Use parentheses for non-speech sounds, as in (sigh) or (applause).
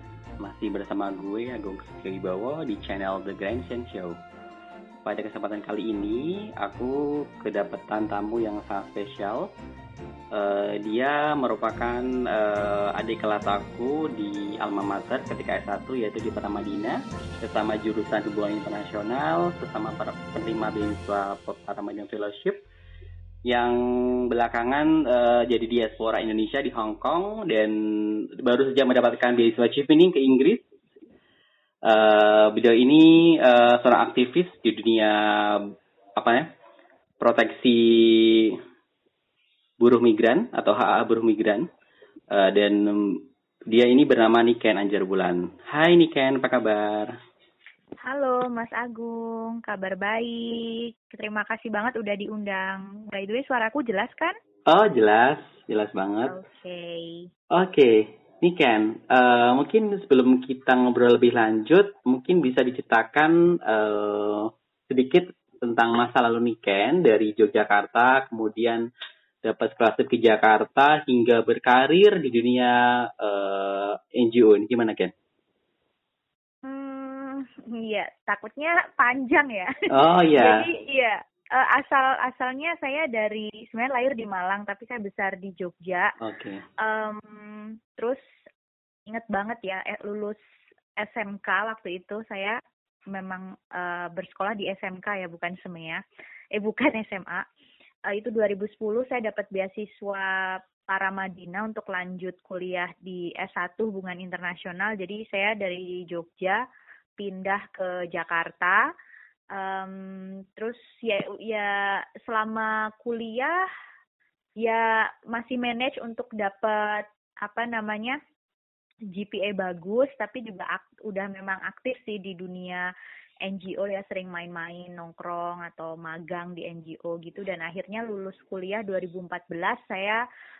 Masih bersama gue, Agung Wibowo di channel The Grand Shen Show. Pada kesempatan kali ini, aku kedapetan tamu yang sangat spesial. Uh, dia merupakan uh, adik kelas aku di alma mater ketika S1 yaitu di Pertama Madinah sesama jurusan hubungan internasional sesama penerima beasiswa Pertama Madinah Fellowship yang belakangan uh, jadi diaspora Indonesia di Hong Kong dan baru saja mendapatkan beasiswa chevening ke Inggris. Uh, beliau ini uh, seorang aktivis di dunia apa ya proteksi buruh migran atau HA buruh migran uh, dan dia ini bernama Niken Anjar Bulan. Hai Niken, apa kabar? Halo Mas Agung, kabar baik. Terima kasih banget udah diundang. By the way, suaraku jelas kan? Oh jelas, jelas banget. Oke. Okay. Oke, okay. Niken, uh, mungkin sebelum kita ngobrol lebih lanjut, mungkin bisa diceritakan uh, sedikit tentang masa lalu Niken dari Yogyakarta, kemudian dapat scholarship ke Jakarta hingga berkarir di dunia uh, eh, NGO ini gimana Ken? Iya, takutnya panjang ya. Oh iya. (laughs) Jadi iya, uh, asal asalnya saya dari sebenarnya lahir di Malang tapi saya besar di Jogja. Oke. Okay. Um, terus inget banget ya eh, lulus SMK waktu itu saya memang uh, bersekolah di SMK ya bukan SEMEA. Eh bukan (laughs) SMA uh, itu 2010 saya dapat beasiswa para Madinah untuk lanjut kuliah di S1 Hubungan Internasional. Jadi saya dari Jogja pindah ke Jakarta. Um, terus ya ya selama kuliah ya masih manage untuk dapat apa namanya GPA bagus tapi juga ak udah memang aktif sih di dunia NGO ya sering main-main nongkrong atau magang di NGO gitu dan akhirnya lulus kuliah 2014 saya